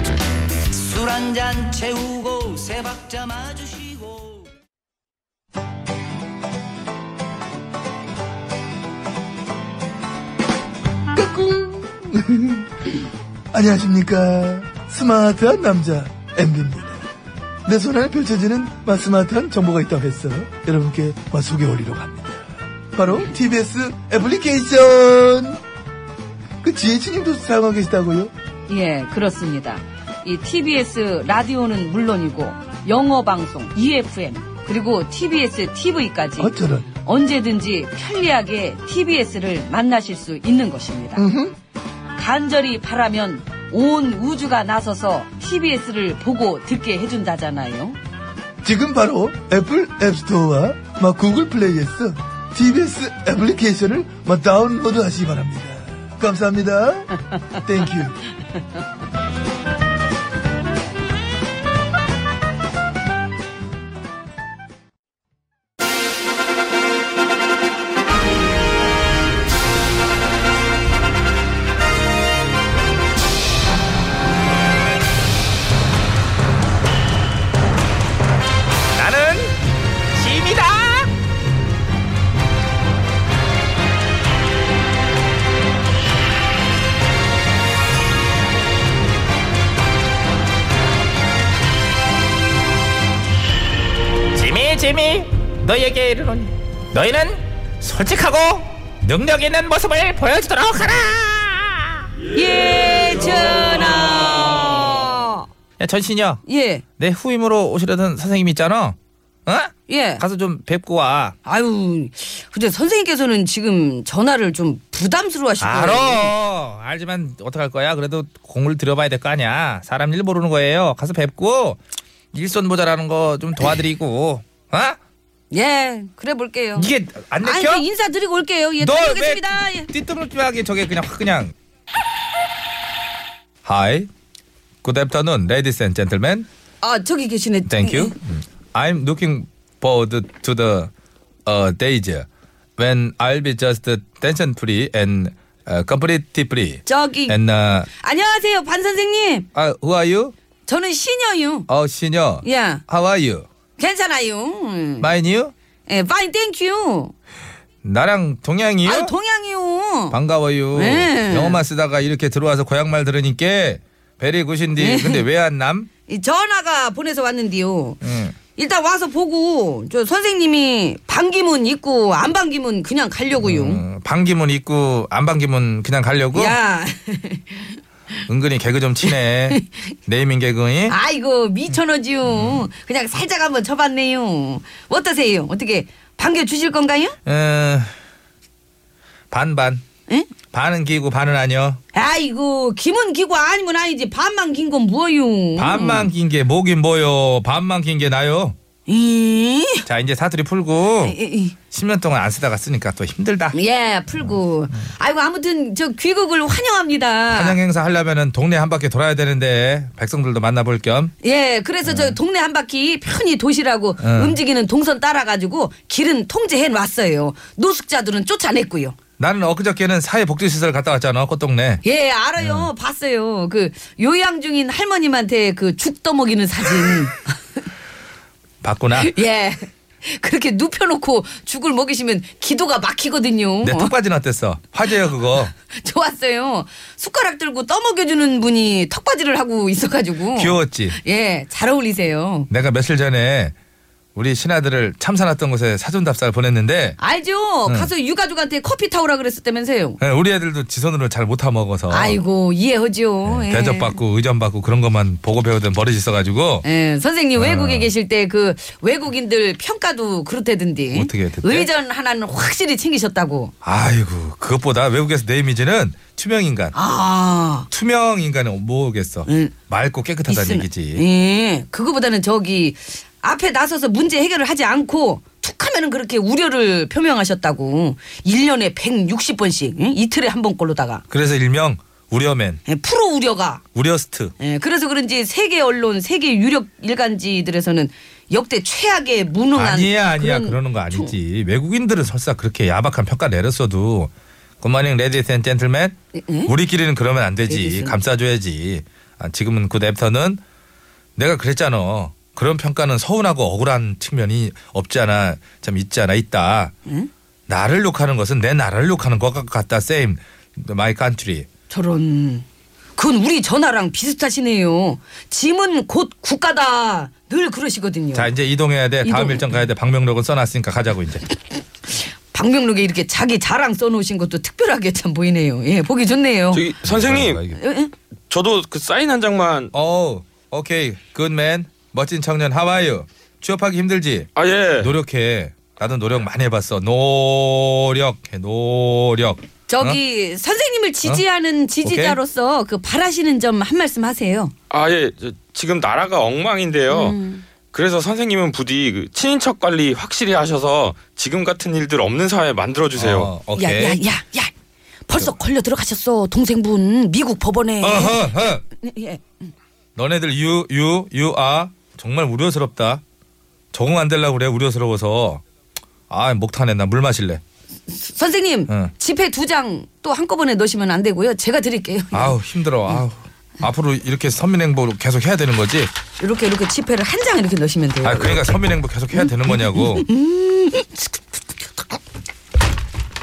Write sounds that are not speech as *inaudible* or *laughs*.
술 한 잔 채우고 세 박자 마주시고 *laughs* 안녕하십니까 스마트한 남자 MB입니다 내 손안에 펼쳐지는 마 스마트한 정보가 있다고 해서 여러분께 마 소개 올리려고 합니다 바로 TBS 애플리케이션 그 지혜진님도 사용하고 계시다고요? 예, 그렇습니다. 이 TBS 라디오는 물론이고 영어 방송 EFM 그리고 TBS TV까지 어쩌면 언제든지 편리하게 TBS를 만나실 수 있는 것입니다. 간절히 바라면 온 우주가 나서서 TBS를 보고 듣게 해준다잖아요. 지금 바로 애플 앱스토어와 막 구글 플레이에서 TBS 애플리케이션을 막 다운로드하시기 바랍니다. 감사합니다. 땡큐. 찜이 너희에게 이르노니 너희는 솔직하고 능력 있는 모습을 보여주도록 하라. 예, 전하. 야 전신여, 예, 내 후임으로 오시려던 선생님 있잖아. 어? 예. 가서 좀 뵙고 와. 아유, 근데 선생님께서는 지금 전화를 좀 부담스러워하시고. 알어. 알지만 어떡할 거야. 그래도 공을 들여봐야 될 거 아니야. 사람 일 모르는 거예요. 가서 뵙고 일손 모자라는 거 좀 도와드리고. 어? 예, 그래 볼게요. 이게 안 아니, 내켜? 그냥 인사드리고 올게요. 예, 너왜 다녀오겠습니다. 예. 띠뚜물뚜하게 저게 그냥 확 그냥 Hi. Good afternoon, ladies and gentlemen. 아, 저기 계시네. Thank you. 음. I'm looking forward to the uh, days when I'll be just tension free and uh, completely free. 저기. And uh, 안녕하세요, 반 선생님. uh, who are you? 저는 시녀요. Oh, senior. 야, How are you? 괜찮아요. My new? 예, fine, thank you. 나랑 동양이요? 아유, 동양이요. 반가워요. 네. 영어만 쓰다가 이렇게 들어와서 고향말 들으니까 베리 굿인디. 네. 근데 왜 안 남? 음. 이 전화가 보내서 왔는데요. 응. 일단 와서 보고 저 선생님이 반기문 있고 안 반기문 그냥 가려고요. 음, 뭐? 반기문 있고 안 반기문 그냥 가려고? 야, *laughs* 은근히 개그 좀 치네. 네이밍 개그이. 아이고 미천어지요. 그냥 살짝 한번 쳐봤네요. 어떠세요? 어떻게 반겨 주실 건가요? 어, 반반. 응? 반은 기고 반은 아니요. 아이고 기문 기고 아니면 아니지 반만 긴 건 뭐요? 반만 긴 게 뭐긴 뭐요. 반만 긴 게 나요. 이? 자 이제 사투리 풀고 이- 이- 10년 동안 안 쓰다가 쓰니까 또 힘들다. 예, 풀고. 아이고 아무튼 저 귀국을 환영합니다. 한양 행사 하려면은 동네 한 바퀴 돌아야 되는데 백성들도 만나볼 겸. 예, 그래서 저 동네 한 바퀴 편히 도시라고 네. 움직이는 동선 따라가지고 길은 통제해 놨어요. 노숙자들은 쫓아냈고요. 나는 엊그저께는 사회복지시설 갔다 왔잖아 꽃동네. 예, 알아요. 봤어요. 그 요양 중인 할머님한테 그 죽 떠먹이는 *laughs* 사진. 봤구나. 예. 그렇게 눕혀놓고 죽을 먹이시면 기도가 막히거든요. 내 네, 턱받이는 어땠어? 화제야 그거. *laughs* 좋았어요. 숟가락 들고 떠먹여주는 분이 턱받이를 하고 있어가지고. 귀여웠지. 예, 잘 어울리세요. 내가 며칠 전에 우리 신하들을 참사났던 곳에 사전 답사를 보냈는데 알죠? 응. 가서 유가족한테 커피 타오라 그랬었다면서요. 예, 우리 애들도 지 손으로 잘 못 타 먹어서 네, 아이고 이해하죠. 예. 대접 받고 의전 받고 그런 것만 보고 배우던 버릇이 있어가지고 예, 선생님 아. 외국에 계실 때 그 외국인들 평가도 그렇다던데 어떻게 했대? 의전 하나는 확실히 챙기셨다고. 아이고 그것보다 외국에서 내 이미지는 투명 인간 아, 투명 인간은 뭐겠어 응. 맑고 깨끗하다는 음. 있으나- 얘기지 예, 그거보다는 저기 앞에 나서서 문제 해결을 하지 않고 툭하면은 그렇게 우려를 표명하셨다고. 1년에 160번씩 이틀에 한 번꼴로다가 그래서 일명 우려맨 예, 프로 우려가 우려스트 예, 그래서 그런지 세계 언론, 세계 유력 일간지들에서는 역대 최악의 무능한 아니야 아니야 그런 그러는거 아니지 외국인들은 설사 그렇게 야박한 평가 내렸어도 굿모닝 레디스 앤 젠틀맨 예, 우리끼리는 그러면 안 되지 레디슨. 감싸줘야지 아, 지금은 굿 애프터는 내가 그랬잖아 그런 평가는 서운하고 억울한 측면이 없지 않아 참 있지 않아 있다 예? 나를 욕하는 것은 내 나라를 욕하는 것 같다 same my country 저런. 그건 우리 전화랑 비슷하시네요. 짐은 곧 국가다. 늘 그러시거든요. 자 이제 이동해야 돼 다음 예. 이동. 일정 가야 돼 방명록은 써놨으니까 가자고 이제 박명록에 이렇게 자기 자랑 써놓으신 것도 특별하게 참 보이네요. 예, 보기 어. 좋네요. 저기 선생님 저도 그 사인 한 장만 오, 오케이, 굿맨, 멋진 청년 하와이유. 취업하기 힘들지? 아예 노력해. 나도 노력 많이 해봤어. 노력해, 노력. 어? 저기 선생님을 지지하는 지지자로서 그 바라시는 점 한 말씀 하세요. 아예 지금 나라가 엉망인데요. 그래서 선생님은 부디 그 친인척 관리 확실히 하셔서 지금 같은 일들 없는 사회 만들어 주세요. 어, 오케이. 야야야 예. 야, 야. 벌써 걸려 들어가셨어 동생분 미국 법원에. 어허, 허. 예. 너네들 유, 유, 유, 아. 정말 우려스럽다. 적응 안 되려고 그래, 우려스러워서. 아, 목탄에 나 물 마실래. 선생님 응. 지폐 두 장 또 한꺼번에 넣으시면 안 되고요. 제가 드릴게요. 아우, 힘들어. 음. 아우. 앞으로 이렇게 서민행보로 계속 해야 되는 거지? 이렇게 이렇게 지폐를 한 장 이렇게 넣으시면 돼요. 아, 그러니까 서민행보 계속 해야 되는 거냐고.